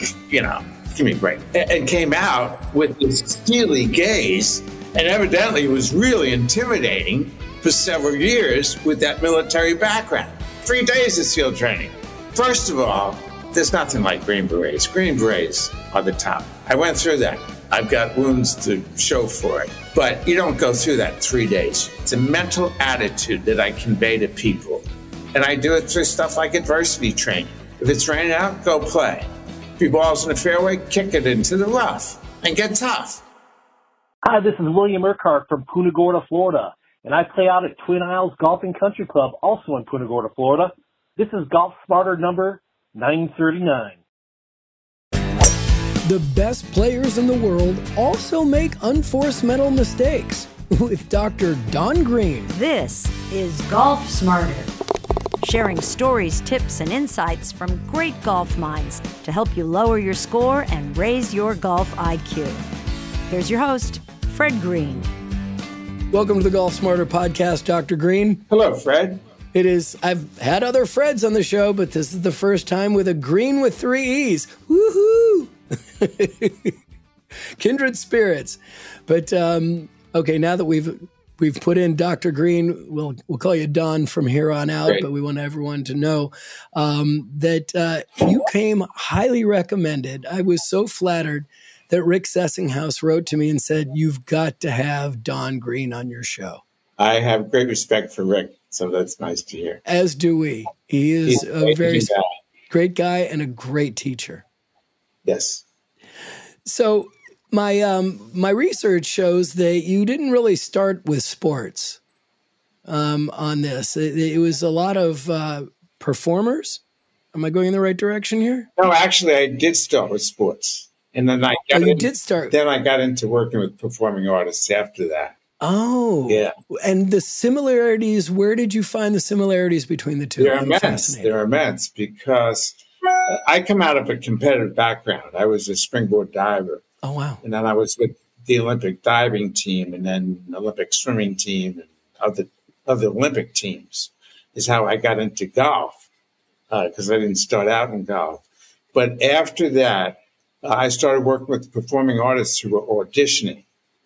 you know, give me a break, and came out with this steely gaze and evidently was really intimidating for several years with that military background. Three days of SEAL training. First of all, there's nothing like Green Berets. Green Berets are the top. I went through that. I've got wounds to show for it. But you don't go through that three days. It's a mental attitude that I convey to people. And I do it through stuff like adversity training. If it's raining out, go play. If your ball's in the fairway, kick it into the rough and get tough. Hi, this is William Urquhart from Punta Gorda, Florida, and I play out at Twin Isles Golf and Country Club, also in Punta Gorda, Florida. This is Golf Smarter number 939. The best players in the world also make unforced mental mistakes with Dr. Don Greene. This is Golf Smarter, sharing stories, tips, and insights from great golf minds to help you lower your score and raise your golf IQ. Here's your host, Fred Greene. Welcome to the Golf Smarter podcast, Dr. Greene. Hello, Fred. It is, I've had other Freds on the show, but this is the first time with a green with three E's. Woohoo! Kindred spirits. But um, okay, now that we've we've put in Dr. Greene, we'll we'll call you Don from here on out, Great. but we want everyone to know um, that uh, you came highly recommended. I was so flattered that Rick Sessinghaus wrote to me and said, You've got to have Don Greene on your show. I have great respect for Rick, so that's nice to hear. As do we. He is He's a very guy. great guy and a great teacher. Yes. So my um, my research shows that you didn't really start with sports um, on this. It, it, was a lot of uh, performers. Am I going in the right direction here? No, actually, I did start with sports and then I got oh, you in, did start. Then I got into working with performing artists after that. Oh, yeah. And the similarities. Where did you find the similarities between the two? They're immense. They're immense because I come out of a competitive background. I was a springboard diver. Oh wow! And then I was with the Olympic diving team, and then Olympic swimming team, and other other Olympic teams. Is how I got into golf because uh, I didn't start out in golf. But after that, I started working with performing artists who were auditioning